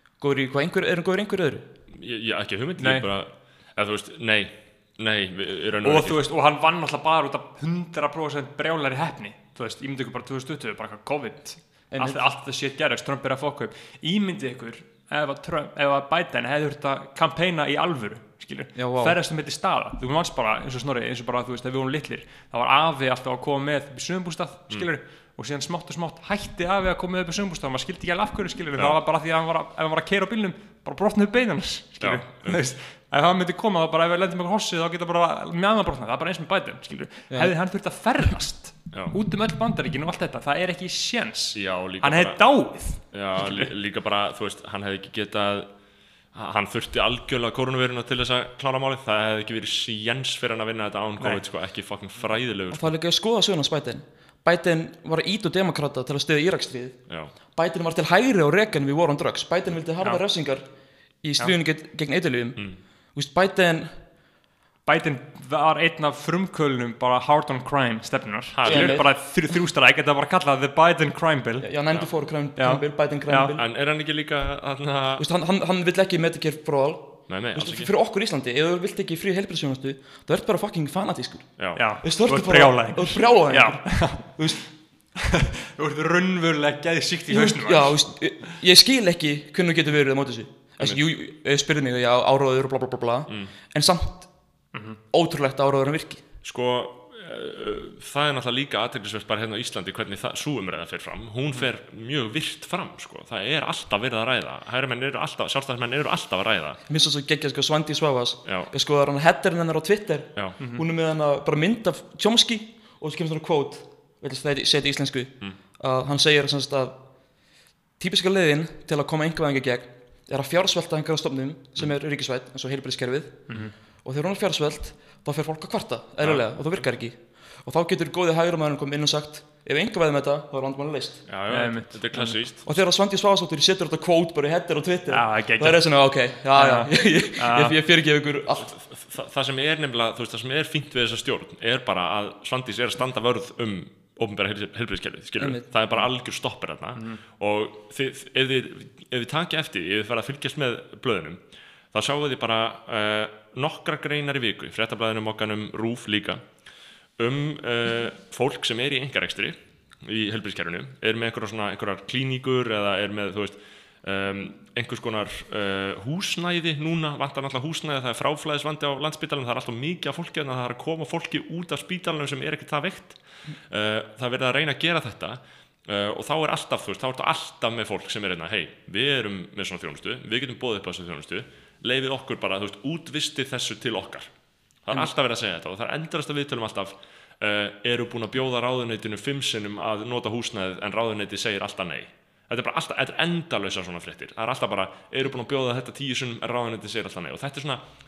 góður í hvað einhver, er hann góður í einhverju öðru? Ég, ég ekki hugmynd Nei. ég bara, eða þú veist, nei nei, Og þú veist, og hann vann alltaf bara út af 100% brjálari hefni, þú veist, ímyndi ykkur bara 2020, bara COVID, allt, allt það sétt gerðist, Trump er að fokka upp, ímyndi ykkur ef að, Trump, ef að Biden hefði þurft að kampæna í alvöru, skilur, Já, ferðast um þetta staða, þú bara, eins og snorri, eins og bara, þú veist, ef við vorum litlir, það var afi alltaf að koma með sögumbústað, skilur, og síðan smátt og smátt hætti afi að koma upp í sögumbústað, maður skildi ekki alveg af hverju, skilur, það var bara því að hann var að, ef hann var að keira á bílnum, bara brotnaði bein hans, skilur, ef hann myndi koma þá bara ef við lendum eitthvað hossið þá geta bara mjöðan brotnað, það er bara eins með Biden, skilur, Já. hefði hann þurft að ferðast Já. út um öll bandaríkin og allt þetta, það er ekki séns, já, líka hann hefði dáið, já, lí, líka bara, þú veist, hann hefði ekki getað hann þurfti algjörlega koronaviruna til þess að klára málið, það hefði ekki verið séns fyrir hann að vinna þetta án COVID, sko, ekki fucking fræðilegur og það er líka að skoða söguna hans Biden var að ít og demokrata til að stöða Írakstríð já, Biden var til hægri á rekan við War on Drugs Biden vildi harfa Já. refsingar í stríðunni gegn, gegn eitthilíum Mm. Biden Biden var einn af frumkölunum bara hard on crime stefnunar Ha, skilur, einmitt. bara þrjú, þrjústræk, þetta var kallað the Biden crime bill Já, 94 crime, Já. crime bill, Biden crime Já. bill En er hann ekki líka hann, hann, hann vill ekki Medicare for all Nei, nei, Þú alls ekki. fyrir okkur í Íslandi, ef þú vilt ekki frí heilbrigðsjónustu það ert bara fucking fanatískur. Já, Þú þú ert bara- brjálæðingur. þú ert brjálæðingur. Já. Þú þú ert raunverulega geðið síkt í Þú hausnum já, þú ég, ég skil ekki hvernig þú getur verið á móti þessu. Jú, spurði mig, já, áráður og bla bla bla bla. Mm. en samt ótrúlegt að áráður hann virki. Sko það er náttúrulega líka aðteglisvert bara hérna á Íslandi hvernig það súumræða fer fram. Hún fer mjög virt fram sko. það er alltaf verið að ræða. Hægrimenn eru alltaf, sjálfstæðismenn eru alltaf að ræða. Mér finnst það svo geggja, sko, Svandi Svavas sko, það hann headerinn hennar á Twitter. Já. hún er með hann bara mynd af Chomsky og svo kemur svona segja þetta í íslensku að hann segir semst að típiska leiðin til að koma einhverjum gegn er að fjársvelta einhverjum stofnum sem er ríkisvætt eins og heilbæriskerfið og þegar hún er fjársvelt þá fer fólk að kvarta eðlulega og það virkar ekki. Og þá getur góði hægrumæðurinn komið inn og sagt ef einhverjum þetta þá er vandmáli leist já, já, Einmitt. þetta er klassíst og þegar Svandi Svavasóttir setur þetta quote bara í header á Twitter Já, það er það svona ok, já já, ég, ég, Já. ég, ég fyrir ekki ykkur allt. Þa, það sem er nefnilega, þú veist, það sem er fínt við þessa stjórn er bara að Svandís er að standa vörð um ofnbæra helbriðskerfið, Einmitt. það er bara algjör stoppur þarna. Og þið, ef þið, ef þið takið eftir því, ef þið fara að fylgjast með blöðunum þá sjáu þið bara uh, nokkra greinar í viku, fréttablaðinum okkanum RÚF líka um uh, fólk sem er í engarekstri í helbriðskerfinu, er með einhverjar klíníkur eða er með, veist um, einhvers konar uh, húsnæði núna, vantar náttúrulega húsnæði það er fráflæðisvandi á landsspítalunum, það er alltaf mikið af fólki að það er að koma fólki út af spítalunum sem er ekki það veikt. Uh, það er verið að reyna að gera þetta og þá er alltaf, þú veist, þá er þetta alltaf með fólk sem er hérna, hei, við erum með svona þjónustu við getum bóðið upp á þessu þjónustu leifið okkur bara, þú veist, útvistið þessu til okkar. Það er alltaf verið að segja þetta og það er endrast að viðtölum alltaf uh, eru búin að bjóða ráðuneytinu fimm sinnum að nota húsnæðið en ráðuneyti segir alltaf nei. Þetta er bara alltaf, þetta er endalösa svona fréttir. Það er alltaf bara, eru búin að bjóða þetta tíu sinnum en ráðuneyti segir alltaf nei. Og þetta er svona